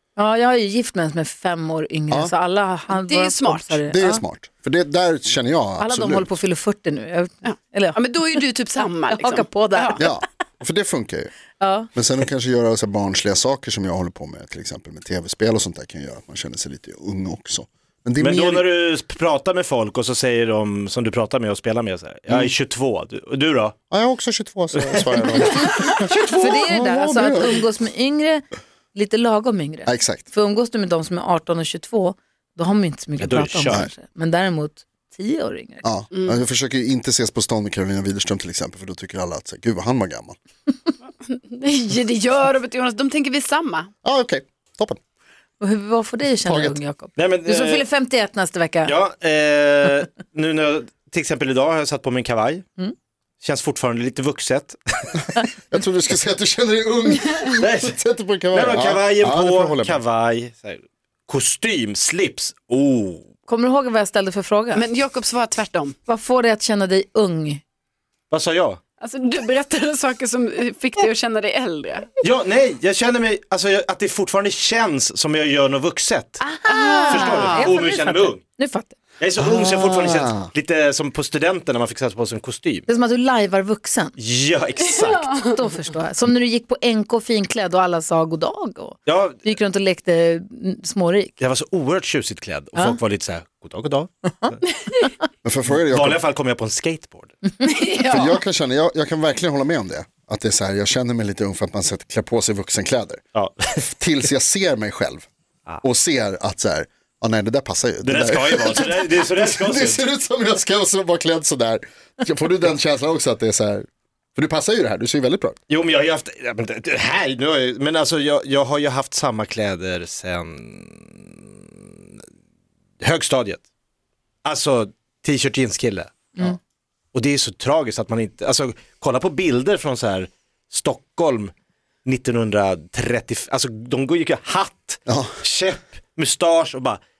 Ja, jag är ju gift med en som är fem år yngre, så alla han, Det är våra smart. kompisar Det är ja. smart. För det där känner jag absolut. Alla de håller på att fylla 40 nu. Jag, Eller ja, ja, men då är ju du typ samma. jag Liksom. hakar på där. Ja, för det funkar ju. Men sen att kanske göra så här barnsliga saker som jag håller på med, till exempel med tv-spel och sånt där kan ju göra att man känner sig lite ung också. Men det är Men då mer... när du pratar med folk och så säger de som du pratar med och spelar med, så här, jag är 22, du, och du då? Ja, jag är också 22 så jag svarar jag. För det är det där, Ja, alltså, det att gör jag. umgås med yngre, lite lagom yngre. ja, exakt. För umgås du med de som är 18 och 22, då har man inte så mycket Ja, då att prata om kör. kanske. Men däremot 10 år yngre. Ja. Mm. Jag försöker ju inte ses på stan med Carolina Widerström till exempel för då tycker alla att så här, gud vad han var gammal. Nej, det gör Robert och Jonas, de tänker vi är samma. Ja okej, toppen. Och hur, vad får dig att känna dig Taget. ung, Jakob? Nej, men, Du som eh, fyller 51 nästa vecka. Ja, eh, nu när jag, till exempel idag har jag satt på min kavaj. Känns fortfarande lite vuxet. Jag trodde du skulle säga att du känner dig ung. Nej, Sätter på en kavaj. men kavajen det får jag hålla på, med. kavaj, så här, kostym, slips, oh. Kommer du ihåg vad jag ställde för fråga? Men Jakob svarar tvärtom. Vad får dig att känna dig ung? Vad sa jag? Alltså, du berättade saker som eh, fick dig att känna dig äldre. Ja, nej, jag känner mig, alltså jag, att det fortfarande känns som jag gör något vuxet. Förstår Ah. Jag du? Oh, men jag känner mig ung. Nu fattar jag. Jag är så ung så jag fortfarande Ah. känns lite som på studenten när man fick sätta på sig en kostym. Det är som att du lajvar vuxen. Ja, exakt. Då förstår jag. Som när du gick på NK finklädd och alla sa god dag. Och Ja, du gick runt och lekte mm, smårik. jag var så oerhört tjusigt klädd och folk var lite så här, goddag, goddag. Men för, för, I jag, vanliga fall kom jag på en skateboard. för jag, kan känna, jag, jag kan verkligen hålla med om det. Att det är så här, jag känner mig lite ung för att man sätter, klär på sig vuxenkläder. Ja. Tills jag ser mig själv och ser att så här, ah, nej det där passar ju. Ah. Det där ska ju vara, så det, det, så det ska se Det ut. ser ut som jag ska så vara klädd sådär. Får du den känslan också att det är så här, för du passar ju det här, du ser ju väldigt bra ut. Jo men jag har ju haft, ja, men det- det här, nu har jag, men alltså jag, jag har ju haft samma kläder sen högstadiet. Alltså t-shirt jeanskille. Mm. Ja. Och det är så tragiskt att man inte, alltså kolla på bilder från så här Stockholm 1930, alltså de går ju hatt, Ja. käpp, mustasch och bara